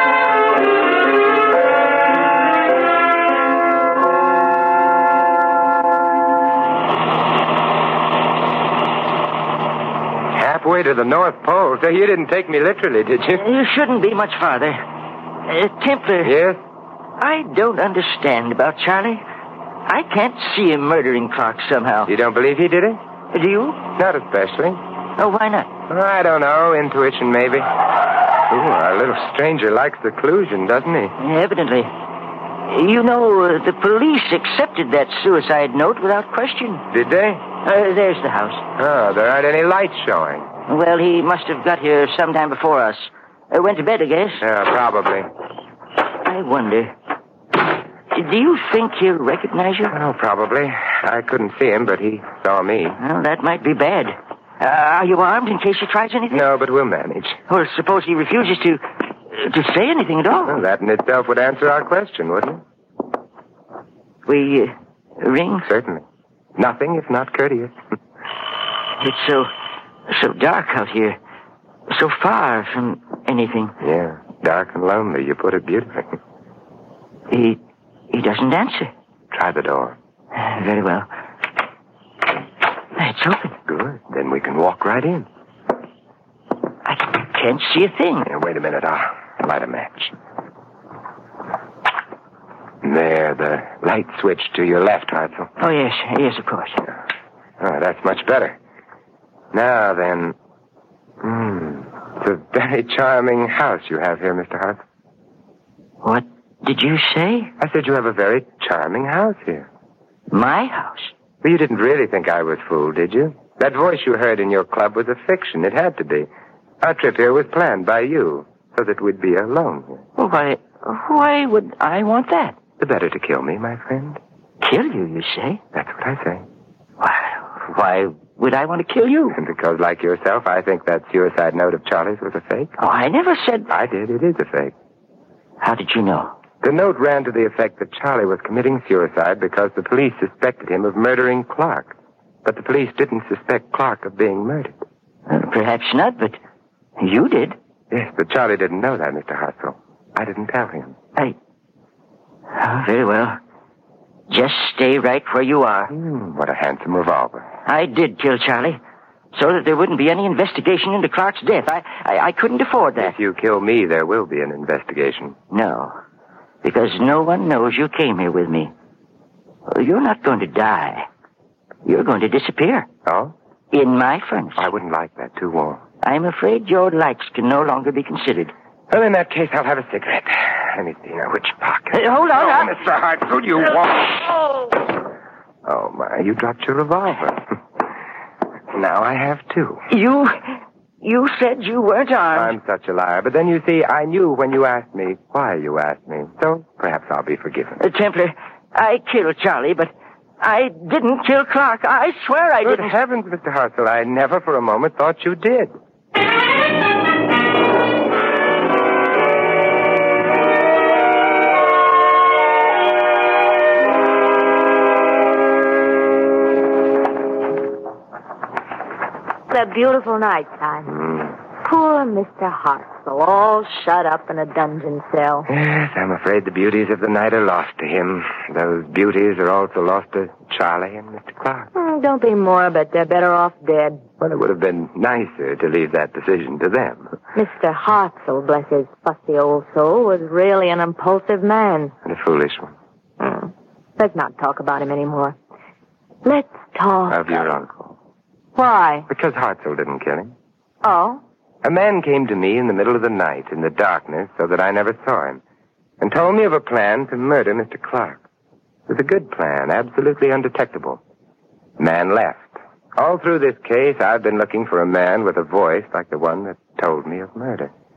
Halfway to the North Pole. So you didn't take me literally, did you? You shouldn't be much farther. Uh, Templar, Yes? I don't understand about Charlie. I can't see him murdering Clark somehow. You don't believe he did it? Do you? Not especially. Oh, why not? I don't know. Intuition, maybe. Ooh, our little stranger likes seclusion, doesn't he? Evidently. You know, uh, the police accepted that suicide note without question. Did they? Uh, there's the house. Oh, there aren't any lights showing. Well, he must have got here sometime before us. Uh, went to bed, I guess. Yeah, probably. I wonder. Do you think he'll recognize you? Well, probably. I couldn't see him, but he saw me. Well, that might be bad. Uh, are you armed in case he tries anything? No, but we'll manage. Well, suppose he refuses to uh, to say anything at all. Well, that in itself would answer our question, wouldn't it? We uh, ring. Certainly. Nothing if not courteous. It's so so dark out here, so far from anything. yeah, dark and lonely. You put it beautifully. He he doesn't answer. Try the door. Uh, Very well. It's open. Good. Then we can walk right in. I can't see a thing. Here, wait a minute. I'll light a match. There, the light switch to your left, Hartzell. Oh yes, yes, of course. Oh, that's much better. Now then. Hmm. It's a very charming house you have here, Mr. Hart. What did you say? I said you have a very charming house here. My house. Well, you didn't really think I was fooled, did you? That voice you heard in your club was a fiction. It had to be. Our trip here was planned by you, so that we'd be alone here. Well, why, why would I want that? The better to kill me, my friend. Kill you, you say? That's what I say. Why, why would I want to kill you? And because, like yourself, I think that suicide note of Charlie's was a fake. Oh, I never said. I did. It is a fake. How did you know? The note ran to the effect that Charlie was committing suicide because the police suspected him of murdering Clark. But the police didn't suspect Clark of being murdered. Uh, perhaps not, but you did. Yes, but Charlie didn't know that, Mr. Hartzell. I didn't tell him. I. Oh, very well. Just stay right where you are. Hmm, what a handsome revolver. I did kill Charlie, so that there wouldn't be any investigation into Clark's death. I, I, I couldn't afford that. If you kill me, there will be an investigation. No, because no one knows you came here with me. Oh, You're not going to die. You're going to disappear Oh? in my furnace. I wouldn't like that. Too warm. I'm afraid your likes can no longer be considered. Well, in that case, I'll have a cigarette. Let me see now which pocket. Hey, hold on, oh, I- Mr. Hartzell, you won't. Oh, my, you dropped your revolver. now I have two. You, you said you weren't armed. I'm such a liar. But then you see, I knew when you asked me why you asked me. So perhaps I'll be forgiven. Uh, Templar, I killed Charlie, but I didn't kill Clark. I swear I Good didn't. heavens, Mr. Hartzell, I never for a moment thought you did. It's a beautiful night, Simon. Poor Mr. Hartzell. now, all shut up in a dungeon cell. Yes, I'm afraid the beauties of the night are lost to him. Those beauties are also lost to Charlie and Mr. Clark. Mm, don't be morbid. They're better off dead. Well, it would have been nicer to leave that decision to them. Mr. Hartzell, bless his fussy old soul, was really an impulsive man. And a foolish one. Let's not talk about him anymore. Let's talk. Of your uncle. Why? Because Hartzell didn't kill him. Oh, A man came to me in the middle of the night, in the darkness, so that I never saw him, and told me of a plan to murder Mr. Clark. It was a good plan, absolutely undetectable. The man left. All through this case, I've been looking for a man with a voice like the one that told me of murder.